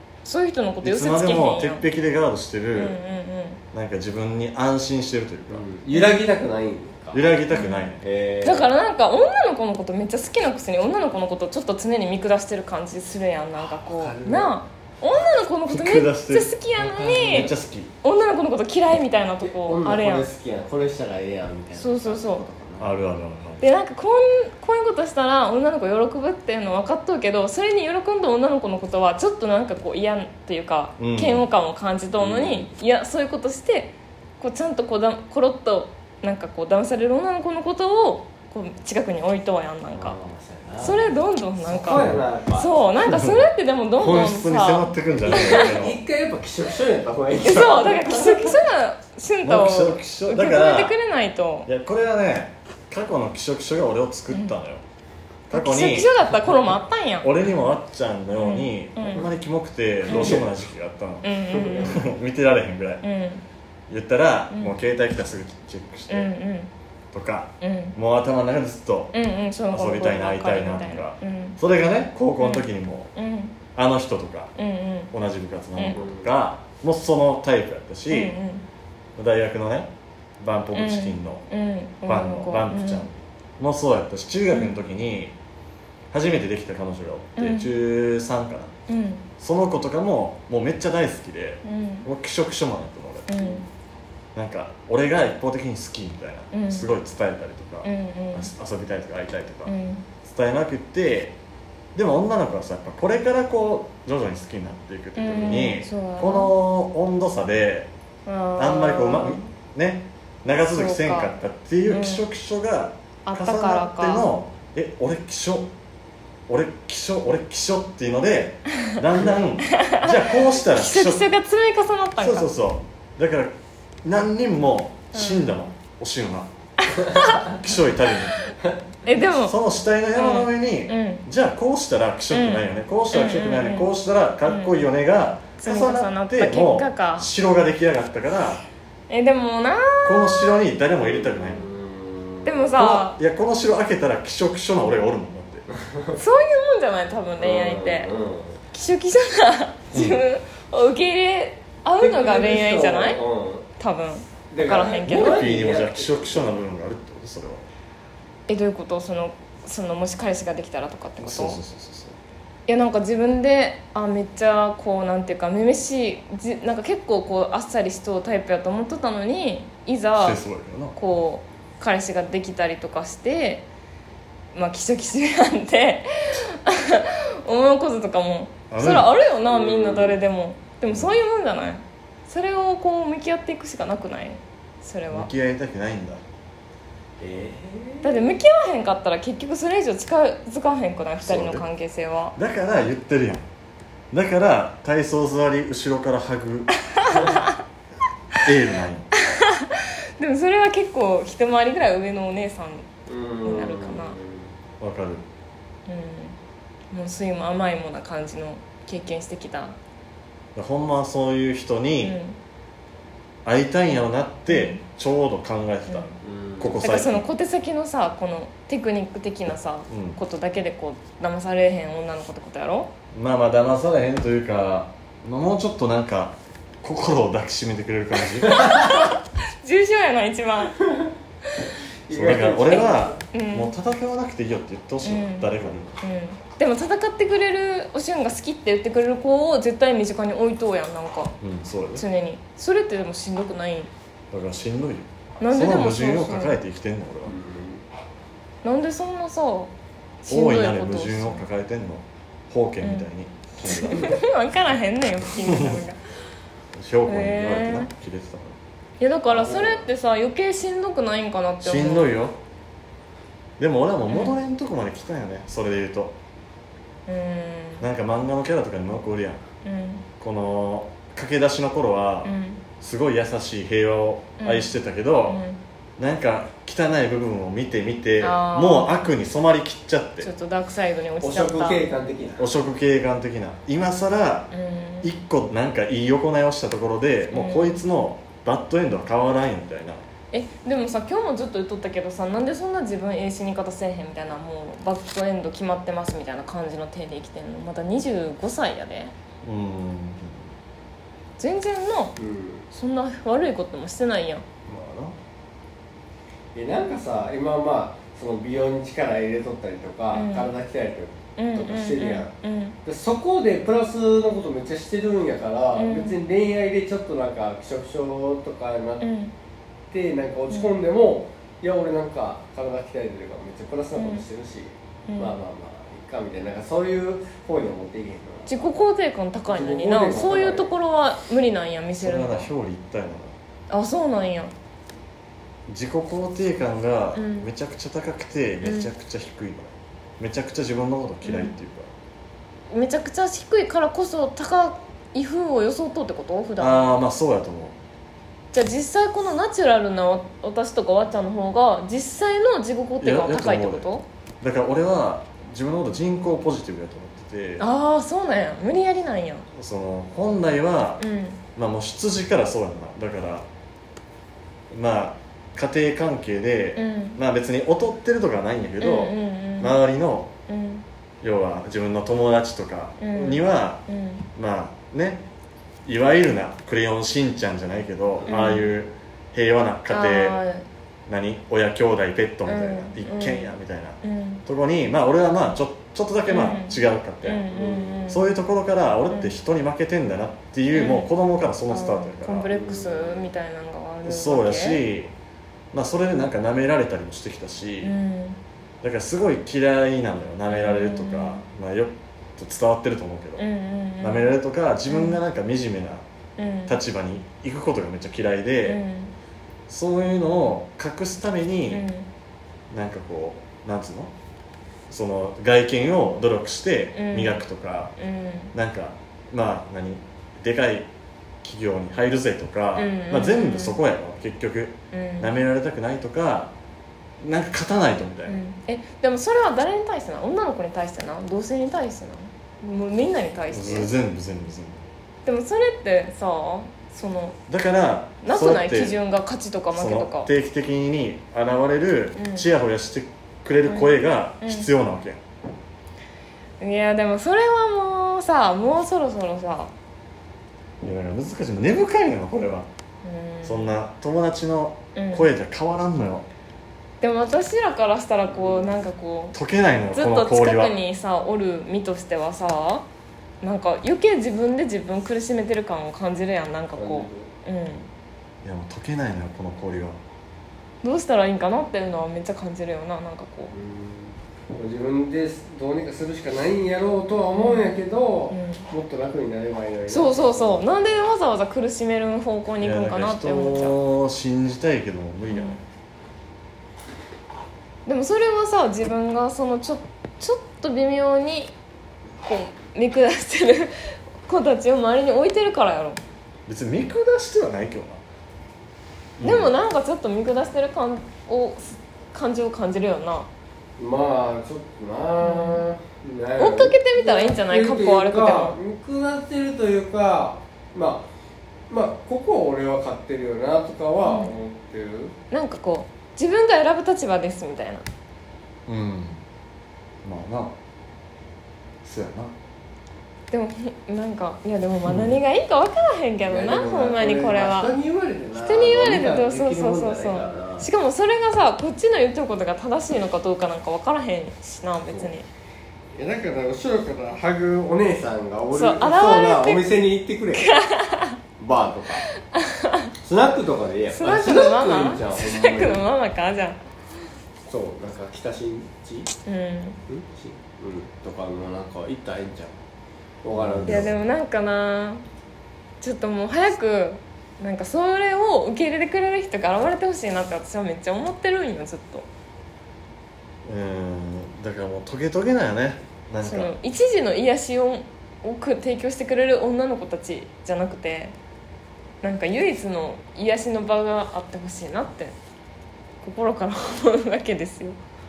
そういう人のことい寄つせまつけでへんやんも鉄壁でガードしてうんうんる、うんなんか自分に安心してるというか、うん揺らぎたくないんか揺らぎたくないね、えーだからなんか女の子のことめっちゃ好きなくせに女の子のことちょっと常に見下してる感じするやんなんかこわかうるなあ女の子のことめっちゃ見下してる好きやのめっにちゃ好き女の子のこと嫌いみたいなとこ女あれやこんれ好きやんこれしたらええやんみたいなそうそうそうあるあるあるでなんかこんこういうことしたら女の子喜ぶっていうの分かっとうけどそれに喜んだ女の子のことはちょっとなんかこう嫌っていうか、うん嫌悪感を感じとうのに、いやそういうことしてこうちゃんとこうだコロッとなんかこう騙される女の子のことをこう近くに置いとうやんなんかそれどんどんなんそうやかなやっぱそうなんかそれってでもどんどん本質に迫さってくんじゃないか一回やっぱ気色しょやった方がいいそうだからきしょきしょな俊太をもうきしょ受きしけょ止めだからてくれないといやこれはね過去の気象気象が俺を作ったのよ、過き去しょにきしょだった頃もあったんやん俺にもあっちゃんのように、うんうんほんまにキモくてどうしようもない時期があったのう、んうんうん 見てられへんぐらいうん言ったら、うんもう携帯来たらすぐチェックしうんて、とかうんもう頭の中でずっと、うんうんその子の遊びたいなことが会いたいな分るみとそれがね高校の時にも、うんうんあの人とかうんうん同じ部活の子とか、もうそのタイプやったし、うん大学のねバンポブチキンのうんファンのバンプちゃんもそうやったし中学の時に初めてできた彼女がおって、うん中3かなうんうんその子とかももうめっちゃ大好きでうんもうクショクショマンやったの俺うんなんか俺が一方的に好きみたいな、うんすごい伝えたりとか、うんうん遊びたいとか会いたいとうか、ん伝えなくってでも女の子はさやっぱこれからこう徐々に好きになっていくって時に、うんそうだなこの温度差であーあんまりこううまね長続きせんかったっていそううか気象気象があっ重たからなってかの「え俺気象俺気象俺気象」っていう のでだんだんじゃあこうしたら基礎基礎が積み重なったんかそうそうそうだから何人も死んだの、おしんは気象いたりえ でもその死体の山の上に、うんじゃあこうしたら気象ってないよね、こうしたら気象ってないよね、うんうんうんこうしたらかっこいいよねがうん重なって積み重なっもた結果かう城が出来上がったからえでもなこの城に誰も入れたくないのでもこさのいやこの城開けたら気象気象な俺がおるもんだってそういうもんじゃない多分恋愛ってうんうん希少希少な自分を受け入れ合うのが恋愛じゃないうん多分だ分からへんけモどルフィーにもじゃあ気象気象な部分があるってことそれはえどういうことそのそのもし彼氏ができたらとかってことそうそうそうそいやなんか自分であめっちゃこうなんていうかめめしいじなんか結構こうあっさりしとうタイプやと思ってたのにいうしざてすごいよなこう彼氏ができたりとかしてまあキショキショなんて思うこととかもあるそれあるよなうんみんな誰でもでもそういうもんじゃないそれをこう向き合っていくしかなくないそれは向き合いたくないんだえだって向き合わへんかったら結局それ以上近づかへんくない2人の関係性はだから言ってるやんだから体操座り後ろからハグエールないのでもそれは結構一回りぐらい上のお姉さんーうんになるかなわかるうんもう酸いも甘いもな感じの経験してきたほんまはそういう人うんに会いたいんやろなってちょうど考えてた、うんうんここだからその小手先のさこのテクニック的なさ、うんことだけでこう騙されへん女の子ってことやろまあまあ騙されへんというか、まあ、もうちょっとなんか心を抱きしめてくれる感じそうだ重症やな一 番から俺はうんもう戦わなくていいよって言ってほしいの、うん誰かにうんでも戦ってくれるおしゅんが好きって言ってくれる子を絶対身近に置いとうやんなんかうんそうだね常にそれってでもしんどくないだからしんどいよなんででそのも矛そうそ盾をう抱えて生きてんの俺は、なんでそんなさしんど大いいなるこ矛とをす盾る を抱えてんの封建みたいに、君が分からへんねんよ君の方がい兵庫に言われてな、へーキレてたからやだからそれってさ余計しんどくないんかなって思しうんどい、いよでも俺はもう戻れんとこまで来たよね、それで言うとうんなんか漫画のキャラとかにもよくおるやうんんこの駆け出しの頃は、うんすごい優しい平和を愛してたけど、うんなんか汚い部分を見て見てあーもう悪に染まりきっちゃってちょっとダークサイドに落汚ちちゃっ職た警官的な汚職警官的な今さらうん一個なんかいい行いをしたところで、もうこいつのバッドエンドは変わらんよみたいなえでもさ今日もずっと言っとったけどさなんでそんな自分ええ死に方せえへんみたいなもうバッドエンド決まってますみたいな感じの手で生きてんのまだ25歳やでうーん全然のうんそんな悪いこともしてないやんまえなんかさ今まあその美容に力入れとったりとか、うん体鍛えうんたりとかしてるやん,、うんうんでそこでプラスのことめっちゃしてるんやから、うん別に恋愛でちょっとなんか気色症とかになっうんうんて、なんか落ち込んでも、いや俺なんか体鍛えてるからめっちゃプラスなことしてるし、うんまあまあまあいっかみたいななんかそういう方には持っていけへんの自己肯定感高いのに自己肯定感な高いそういうところは無理なんや見あそせれるはのなが表裏一体なのあそうなんや自己肯定感がうんめちゃくちゃ高くて、うんめちゃくちゃ低いのめちゃくちゃ自分のこと嫌いっていうか、めちゃくちゃ低いからこそ高い風を装っとうってこと普段ああまあそうやと思うじゃあ実際このナチュラルなわ私とかわっちゃんの方が実際の自己肯定感が高いってこいややととだから俺は自分のこと人工ポジティブだと思っててああそうなんや無理やりなんやその本来はう、んまあ、もう出自からそうやんなだからまあ家庭関係で、うんまあ別に劣ってるとかはないんやけうんど、うんうん周りのうん要は自分の友達とかには、うんまあねいわゆるな「クレヨンしんちゃん」じゃないけど、うんああいう平和な家庭あ何親兄弟ペットみたいな、うん一軒家みたいな、ーうんとこにまあ俺はまあちょちょっとだけまあうん違うかって、うんうんうんそういうところから俺って人に負けてんだなっていう、うんもう子供からそのスタートやかコンプら、レックスみたいなのがあるわけそうやしまあそれでなんか舐められたりもしてきたし、うんだからすごい嫌いなのよ舐められるとか、うんまあよっと伝わってると思うけど、うんうんうん舐められるとか自分がなんか惨めなうん立場に行くことがめっちゃ嫌いうで、んそういうのを隠すためうに、んなんかこうなんつうのその外見を努力して磨くとか、うんなんかまあ何でかい企業に入るぜとか、うんうんうんまあ、全部そこやろ結局うん舐められたくないとかなんか勝たないとみたいうな、んえでもそれは誰に対してな女の子に対してな同性に対してなもうみんなに対して全部全部全部でもそれってさそのだからなくないそうや基って準が勝ちとか負そけとかの定期的に現れる、うんチヤホヤしてくれる声がうん必要なわけやん、いやでもそれはもうさもうそろそろさ、いやだから難しい根深いのよこれは、うん、そんな友達のうん声じゃ変わらんのよ、でも私らからしたらこうなんかこう溶けないのよずっこのと氷は近くにさおる身としてはさなんか余計自分で自分苦しめてる感を感じるやんなんかこう、うん、いやもう溶けないのよこの氷はどうしたらいいんかなっていうのはめっちゃ感じるよななんかこうん自分でどうにかするしかないんやろうとは思うんやけど、う、うん、もっと楽になればいいのにそうそうそうなんでわざわざ苦しめる方向に行くんかなって思っちゃういやなんか人を信じたいけども無理やね、でもそれはさ自分がそのちょちょっと微妙にこう見下してる子たちを周りに置いてるからやろ、別に見下してはないけどでなもななんかちょっと見下してる感を感情を感じるよなまあちょっとなあ、追っかけてみたらいいんじゃないかっこ悪くてもも下ってるというかまあまあここは俺は買ってるよなとかは思ってる、なんかこう自分が選ぶ立場ですみたいなうんまあなそうやなでもほんなんかいやでもまあ何がいいか分からへんけどいな、やでもほんまにこれは人に言われてな人に言われてどとうにかそうできるそもうんじゃそなういかそらなうしかもそれがさこっちの言ってることが正しいのかどうかなんか分からへんしな別にいやだから後ろからハグお姉さんがおるそう現それうてなお店に行ってくれバーとかスナックとかでいいやっスぱナッりクのママスナックいいスじナゃんックほんまのにママかじゃそうなんか北新地んしあううんとかのなんか行ったらええんちゃうわからんんいけどやでもなんかなちょっともう早くなんかそれを受け入れてくれる人が現れてほしいなって私はめっちゃ思ってるんよずっとうんだからもうトゲトゲだよねなんそかの一時の癒しををく提供してくれる女の子たちじゃなくてなんか唯一の癒しの場があってほしいなって心から思うわけですよ